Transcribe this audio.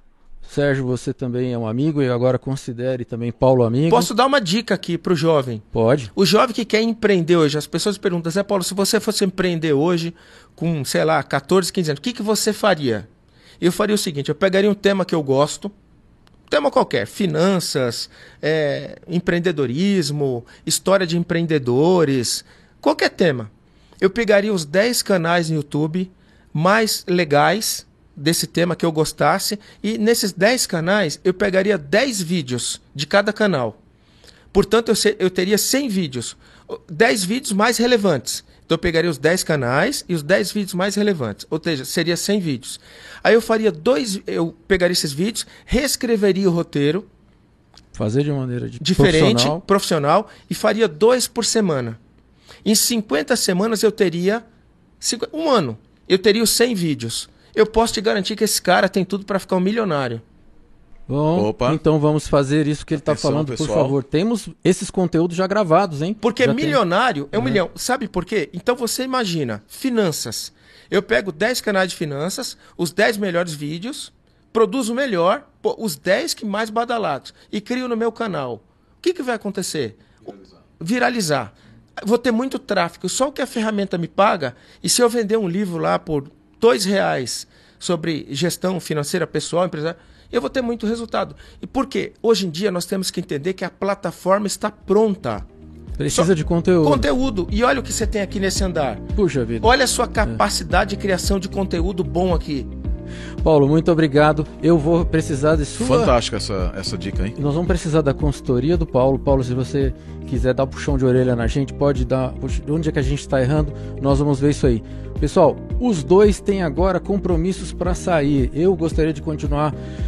Sérgio, você também é um amigo e agora considere também Paulo amigo. Posso dar uma dica aqui para o jovem. Pode. O jovem que quer empreender hoje, as pessoas perguntam, Zé Paulo, se você fosse empreender hoje com, sei lá, 14, 15 anos, o que, que você faria? Eu faria o seguinte, eu pegaria um tema que eu gosto, tema qualquer, finanças, é, empreendedorismo, história de empreendedores, qualquer tema. Eu pegaria os 10 canais no YouTube mais legais desse tema que eu gostasse e nesses 10 canais eu pegaria 10 vídeos de cada canal. Portanto, eu, eu teria 100 vídeos, 10 vídeos mais relevantes. Então, eu pegaria os 10 canais e os 10 vídeos mais relevantes. Ou seja, seria 100 vídeos. Aí eu faria dois, eu pegaria esses vídeos, reescreveria o roteiro, Fazer de maneira de diferente, profissional. profissional, e faria dois por semana. Em 50 semanas eu teria um ano. Eu teria os 100 vídeos. Eu posso te garantir que esse cara tem tudo para ficar um milionário. Bom, Opa. então vamos fazer isso que ele está falando, por pessoal. favor. Temos esses conteúdos já gravados, hein? Porque Já tem. milionário é um milhão. Sabe por quê? Então você imagina, finanças. Eu pego 10 canais de finanças, os 10 melhores vídeos, produzo o melhor, pô, os 10 que mais badalados, e crio no meu canal. O que, que vai acontecer? Viralizar. Vou ter muito tráfego. Só o que a ferramenta me paga, e se eu vender um livro lá por dois reais sobre gestão financeira pessoal, empresário, eu vou ter muito resultado. E por quê? Hoje em dia nós temos que entender que a plataforma está pronta. Precisa Só- de conteúdo. Conteúdo. E olha o que você tem aqui nesse andar. Puxa vida. Olha a sua capacidade de criação de conteúdo bom aqui. Paulo, muito obrigado. Eu vou precisar de sua. Fantástica essa, essa dica, hein? Nós vamos precisar da consultoria do Paulo. Paulo, se você quiser dar um puxão de orelha na gente, pode dar. Puxa, Onde é que a gente está errando? Nós vamos ver isso aí. Pessoal, os dois têm agora compromissos para sair. Eu gostaria de continuar